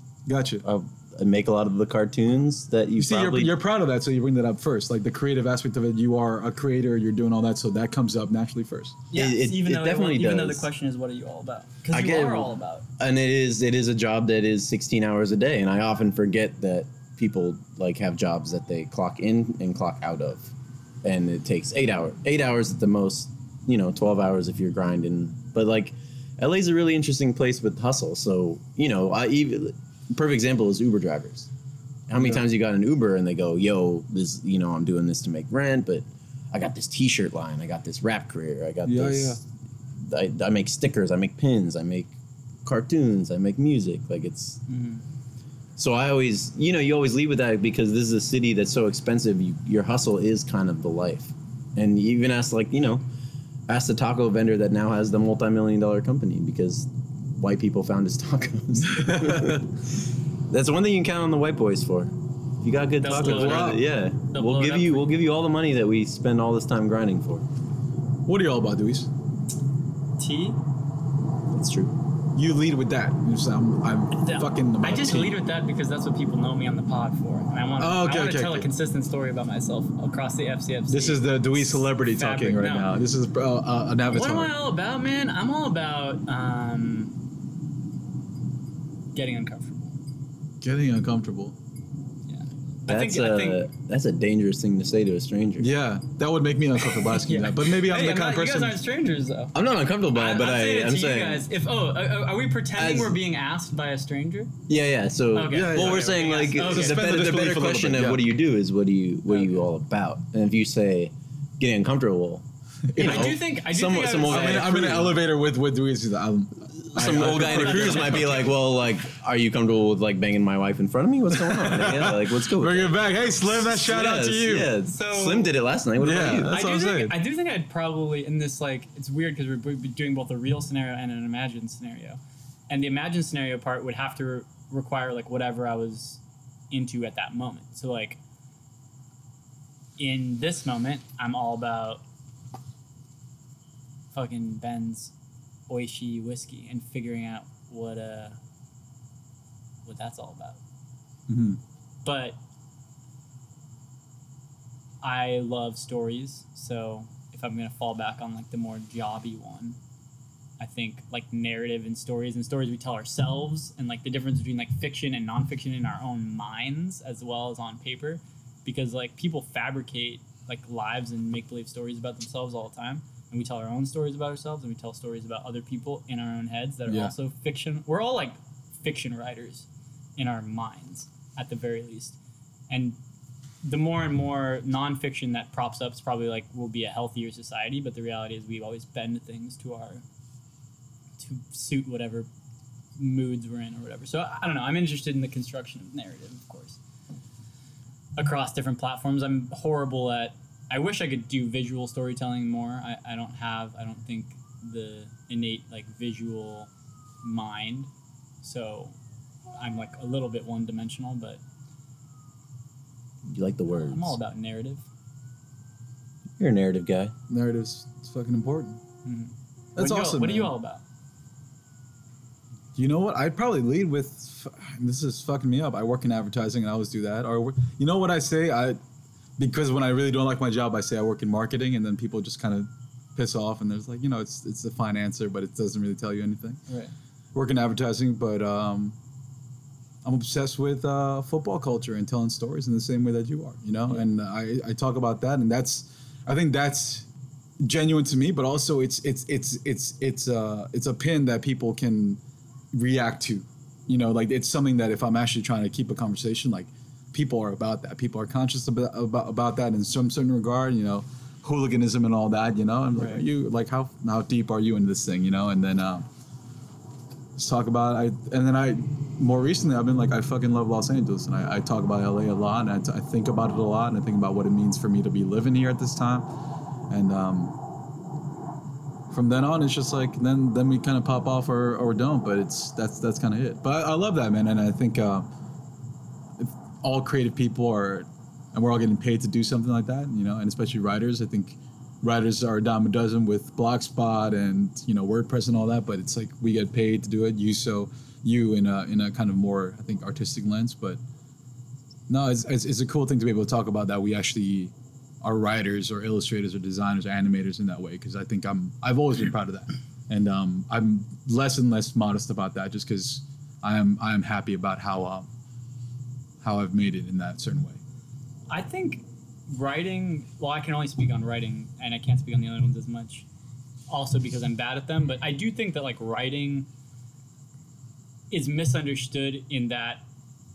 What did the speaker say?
Gotcha. I, I make a lot of the cartoons that you, You see, you're, you're proud of that, so you bring that up first. Like the creative aspect of it, you are a creator, you're doing all that, so that comes up naturally first. yeah it- even it though definitely even though the question is what are you all about? Because you get- are all about and it is it is a job that is 16 hours a day and i often forget that people like have jobs that they clock in and clock out of. And it takes eight hours eight hours at the most you know 12 hours if you're grinding. But like la's a really interesting place with hustle so you know i even perfect example is uber drivers how many Yeah. times you got an uber and they go yo this you know i'm doing this to make rent but i got this t-shirt line i got this rap career i got Yeah, this I, I make stickers, I make pins, I make cartoons, I make music. Like it's. Mm-hmm. So I always, you know, you always lead with that because this is a city that's so expensive. You, your hustle is kind of the life, and you even ask like you know, ask the taco vendor that now has the multi-million dollar company because white people found his tacos. that's one thing you can count on the white boys for. If you got good They'll tacos, blow it yeah, They'll we'll give you we'll give you all the money that we spend all this time grinding for. What are you all about, Dweez? T. That's true. You lead with that. You I'm, I'm Yeah. fucking. I just tea. lead with that because that's what people know me on the pod for, and I want to. Oh, okay, I want to okay, tell okay. a consistent story about myself across the FCFC. This is the Dweez celebrity Fabric, talking right no. now. This is uh, uh, an avatar. What am I all about, man? I'm all about um, getting uncomfortable. Getting uncomfortable. Yeah. That's I a think, I think that's a dangerous thing to say to a stranger. Yeah, that would make me uncomfortable asking Yeah. that. But maybe I'm Hey, the I'm kind not- of You person. guys aren't strangers, though. I'm not uncomfortable by it, but I'm I, saying it I'm to saying, you guys. If oh, are, are we pretending As- we're being asked by a stranger? yeah, yeah. So, Okay. Yeah, well, yeah, we're yeah. saying like Okay. the, the better, the better question bit, of yeah. what do you do is what do you what are you all about? And if you say getting uncomfortable, you I do think- I do some, think I some would old say- I'm in, I'm in an elevator with with Dweez. I'm, um, Some I- I old guy in a prefer- cruise might be like, well, like, are you comfortable with like banging my wife in front of me? What's going on? Like, yeah, like let's go. With Bring that. it back. Hey, Slim, that shout out to you. Yeah, So- Slim did it last night. What Yeah, about you? that's I what do I'm think saying. I do think I'd probably in this like it's weird because we're b- doing both a real scenario and an imagined scenario, and the imagined scenario part would have to re- require like whatever I was into at that moment. So like in this moment, I'm all about fucking Ben's Ohishi whiskey and figuring out what uh what that's all about. Mhm. But I love stories, so if I'm gonna fall back on like the more jobby one, I think like narrative and stories and stories we tell ourselves and like the difference between like fiction and nonfiction in our own minds as well as on paper, because like people fabricate like lives and make believe stories about themselves all the time, and we tell our own stories about ourselves and we tell stories about other people in our own heads that are Yeah. also fiction. We're all like fiction writers in our minds at the very least. And the more and more nonfiction that props up is probably like will be a healthier society. But the reality is we always bend things to our to suit whatever moods we're in or whatever. So I don't know. I'm interested in the construction of narrative, of course, across different platforms. I'm horrible at. I wish I could do visual storytelling more. I, I don't have. I don't think the innate like visual mind. So I'm like a little bit one dimensional, but You like the words. I'm all about narrative. You're a narrative guy. Narratives it's fucking important. Mhm. That's what are you, awesome. What are you all about? You know what? I'd probably lead with. This is fucking me up. I work in advertising, and I always do that. Or you know what I say? I because when I really don't like my job, I say I work in marketing, and then people just kind of piss off, and there's like you know it's it's a fine answer, but it doesn't really tell you anything. Right. Work in advertising, but um, I'm obsessed with uh, football culture and telling stories in the same way that you are. You know, and I I talk about that, and that's I think that's genuine to me, but also it's it's it's it's it's uh it's a pin that people can react to. You know, like it's something that if I'm actually trying to keep a conversation, like people are about that. People are conscious about about, about that in some certain regard. You know, hooliganism and all that. You know, and like, Right. are you like how how deep are you into this thing? You know, and then um, let's talk about I and then I more recently I've been like I fucking love Los Angeles and I, I talk about LA a lot and I, t- I think about it a lot and I think about what it means for me to be living here at this time and um, from then on it's just like then then we kind of pop off or, or don't but it's that's that's kind of it but I, I love that man and I think uh, all creative people are and we're all getting paid to do something like that you know and especially writers. I think writers are a dime a dozen with Blogspot and you know WordPress and all that but it's like we get paid to do it. You so you in a in a kind of more I think artistic lens but no it's, it's, it's a cool thing to be able to talk about that we actually are writers or illustrators or designers or animators in that way because I think I'm I've always been proud of that. And um, I'm less and less modest about that just because I am I am happy about how um, how I've made it in that certain way. I think writing. Well, I can only speak on writing, and I can't speak on the other ones as much. Also, because I'm bad at them. But I do think that like writing is misunderstood in that,